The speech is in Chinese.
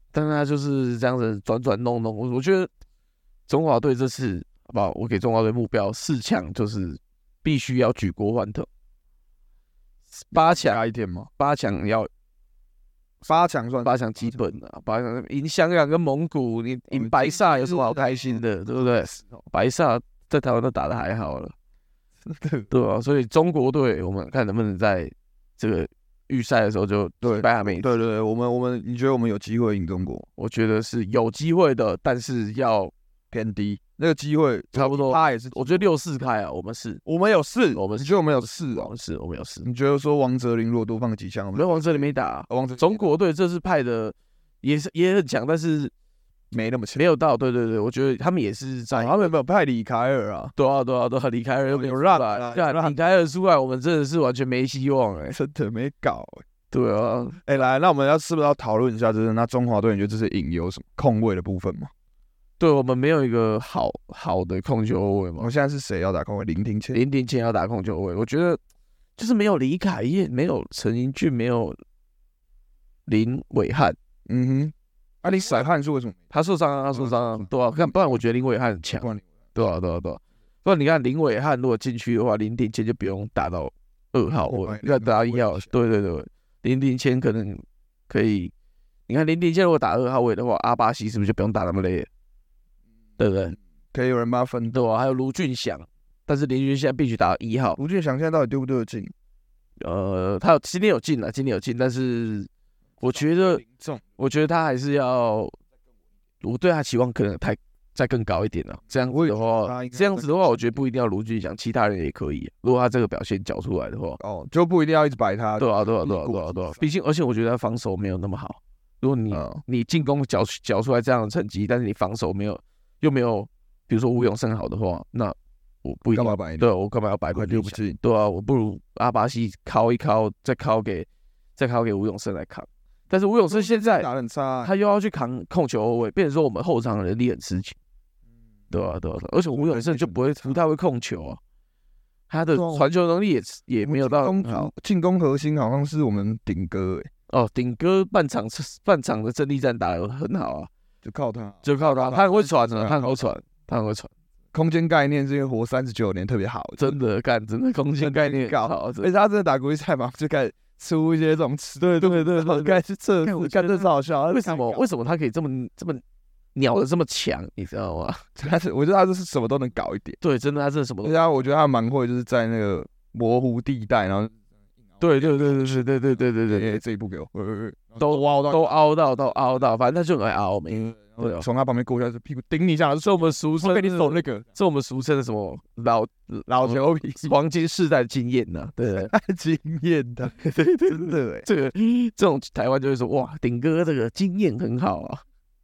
但是他就是这样子转转弄弄。我我觉得中华队这次，好不好？我给中华队目标四强就是必须要举国欢腾，八强加一点吗？八强要八强算八强基本啊，八强赢香港跟蒙古，你我赢们白这萨一有什么路好开心的，对不对？白萨在台湾都打的还好了，对对啊，所以中国队我们看能不能在这个预赛的时候就对击败他们一次。对对，我们我们，你觉得我们有机会赢中国？我觉得是有机会的，但是要偏低，那个机会差不多。他也是，我觉得六四开啊，我们是，我们有四，我们你是觉得我们有四我哦？们是，我们有四。你觉得说王哲林如果多放几枪，我我们们往这里没打，啊王哲林中国队这次派的也是也很强，但是没那么强哦没，有到。对对对，我觉得他们也是在他们没有派里凯尔啊，对啊，对啊，对啊，李凯尔又没有有出让来，啊对有啊，让李凯尔出来，我们真的是完全没希望哎、真的没搞欸。对啊，哎，来，那我们要是不是要讨论一下，就是那中华队，你觉得这是隐忧什么控卫的部分吗？对我们没有一个好好的控球后卫我嘛们。现在是谁要打控卫？林庭谦。林庭谦要打控球后卫，我觉得就是没有李凯燕，没有陈英俊，没有林伟汉，嗯哼，啊，你甩汉是为什么？他受伤啊，他受伤啊，对啊，看不然我觉得林伟汉很强不，然你对啊，对啊，对啊，不然你看林伟汉如果进去的话，林庭谦就不用打到二号我把，位要打到林一庭谦号换下，对对对，林庭谦可能可以，你看林庭谦如果打二号位的话，阿巴西是不是就不用打那么累了，对不对？可以有人帮他分对啊，还有卢俊祥，但是林俊现在必须打到一号，卢俊祥现在到底对不对得进？呃，他有今天有进了，今天有进，但是我觉得，中我觉得他还是要，我对他期望可能太再更高一点了、这样我子也的觉得话他应，该这样子的话，我觉得不一定要卢俊祥，其他人也可以、如果他这个表现缴出来的话，哦，就不一定要一直摆他。对啊，对啊，对啊，如对果啊，对啊是。毕竟，而且我觉得他防守没有那么好，如果你、嗯你进攻缴缴出来这样的成绩，但是你防守没有又没有，比如说吴永胜好的话，那我不一干定嘛摆对我干嘛要白快过丢丢不进？对啊，我不如阿巴西敲一敲，再敲给再敲给吴永胜来扛。但是吴永胜现在打得很差、啊他又要去扛控球后卫，变成说我们后场的能力很吃紧，对啊？对啊，对啊而且吴永胜就不会不太会控球啊，他的对啊传球能力也是也没有到进很攻好主进攻核心好像是我们顶哥、欸，哦。顶哥半场半场的阵地战打得很好啊，就靠他。就靠他，他很会传对啊，啊他很会传，他很会传，空间概念是因为活三十九年特别好，真的干，真嗯的空间概念很好，真而且的他真的打国际赛嘛，就开始出一些这种尺对对对，然后开始去测干我试，觉干得这是好笑。为什么为什么他可以这么这么鸟的这么强，你知道吗？ 他是我觉得他就是什么都能搞一点，对，真的他真的什而么都且他我觉得他蛮会，就是在那个模糊地带，然后哎对对对对对对对对对对，这一步给我，呃呃呃然后都凹到都凹到都凹到，反正他就很爱凹没。然后对啊从他旁边过去，他就屁股顶你一下，是我们俗我称给你手那个是我们俗称的什么老老球皮，黄金世代经验呐、对不对惊艳的，真的哎。这个这种台湾就会说哇，顶哥这个经验很好啊。